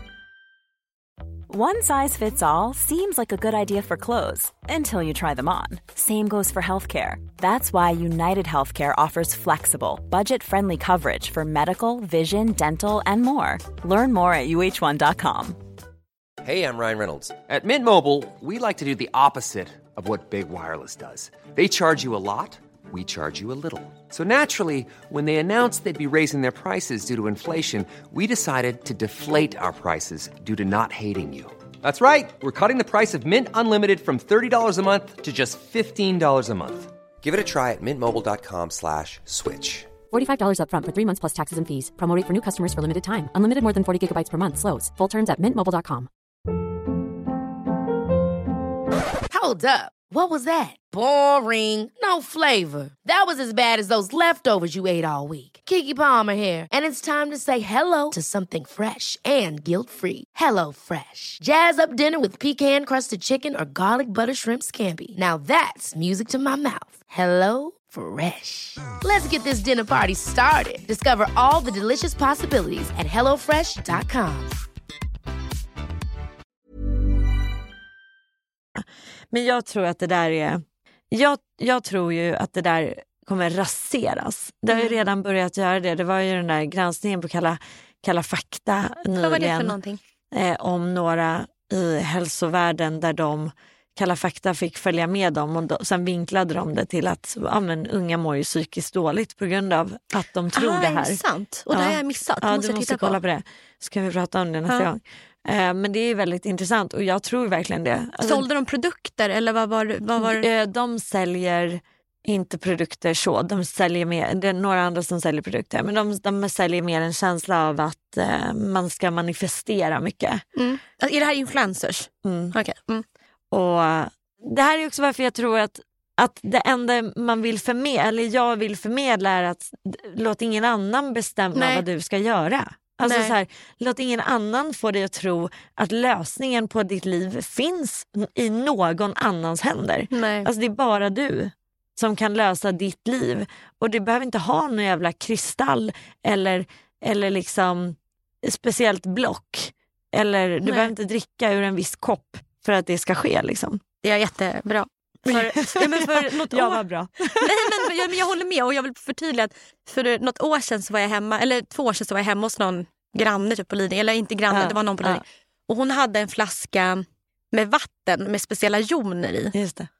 One size fits all seems like a good idea for clothes until you try them on. Same goes for healthcare. That's why United Healthcare offers flexible, budget friendly coverage for medical, vision, dental, and more. Learn more at uh1.com. Hey, I'm Ryan Reynolds. At Mint Mobile, we like to do the opposite of what Big Wireless does. They charge you a lot, we charge you a little. So naturally, when they announced they'd be raising their prices due to inflation, we decided to deflate our prices due to not hating you. That's right. We're cutting the price of Mint Unlimited from $30 a month to just $15 a month. Give it a try at mintmobile.com slash switch. $45 upfront for three months plus taxes and fees. Promo rate for new customers for limited time. Unlimited more than 40 gigabytes per month. Slows. Full terms at mintmobile.com. Hold up. What was that? Boring. No flavor. That was as bad as those leftovers you ate all week. Kiki Palmer here, and it's time to say hello to something fresh and guilt-free. Hello Fresh. Jazz up dinner with pecan-crusted chicken or garlic butter shrimp scampi. Now that's music to my mouth. Hello Fresh. Let's get this dinner party started. Discover all the delicious possibilities at hellofresh.com. Men jag tror att det där är... Jag, jag tror ju att det där kommer raseras. Det har ju redan börjat göra det. Det var ju den där granskningen på Kalla, Kalla fakta nyligen. Vad var det för någonting? eh, om några i hälsovärlden där de Kalla fakta fick följa med dem och då, sen vinklade de det till att ja, men, unga mår ju psykiskt dåligt på grund av att de tror ah, det här. Är det sant? Och det har jag missat. Ja, måste du jag måste titta kolla på. på. det. Så kan vi prata om det nästa Ja. gång. Eh, men det är väldigt intressant och jag tror verkligen det. Alltså, Sålde de produkter eller vad var, vad var det? eh, de säljer inte produkter så, de säljer mer, det är några andra som säljer produkter, men de, de säljer mer en känsla av att eh, man ska manifestera mycket. Mm. Är det här influencers? Mm. Okej. Mm. Och det här är också varför jag tror att, att det enda man vill förmedla, eller jag vill förmedla är att d- låt ingen annan bestämma Nej. vad du ska göra. Alltså Nej. så här, låt ingen annan få dig att tro att lösningen på ditt liv finns n- i någon annans händer. Nej. Alltså det är bara du som kan lösa ditt liv. Och du behöver inte ha någon jävla kristall eller, eller liksom speciellt block. Eller du Nej. behöver inte dricka ur en viss kopp för att det ska ske. Liksom. Det är jättebra. För, ja, men för något ja, år, vad bra. nej, men, ja, men jag håller med och jag vill förtydliga att för något år sedan så var jag hemma, eller två år sedan så var jag hemma hos någon granne typ på Lidingö, eller inte granne, Ja, det var någon på ja. Lidingö. Och hon hade en flaska med vatten med speciella joner i. Just det.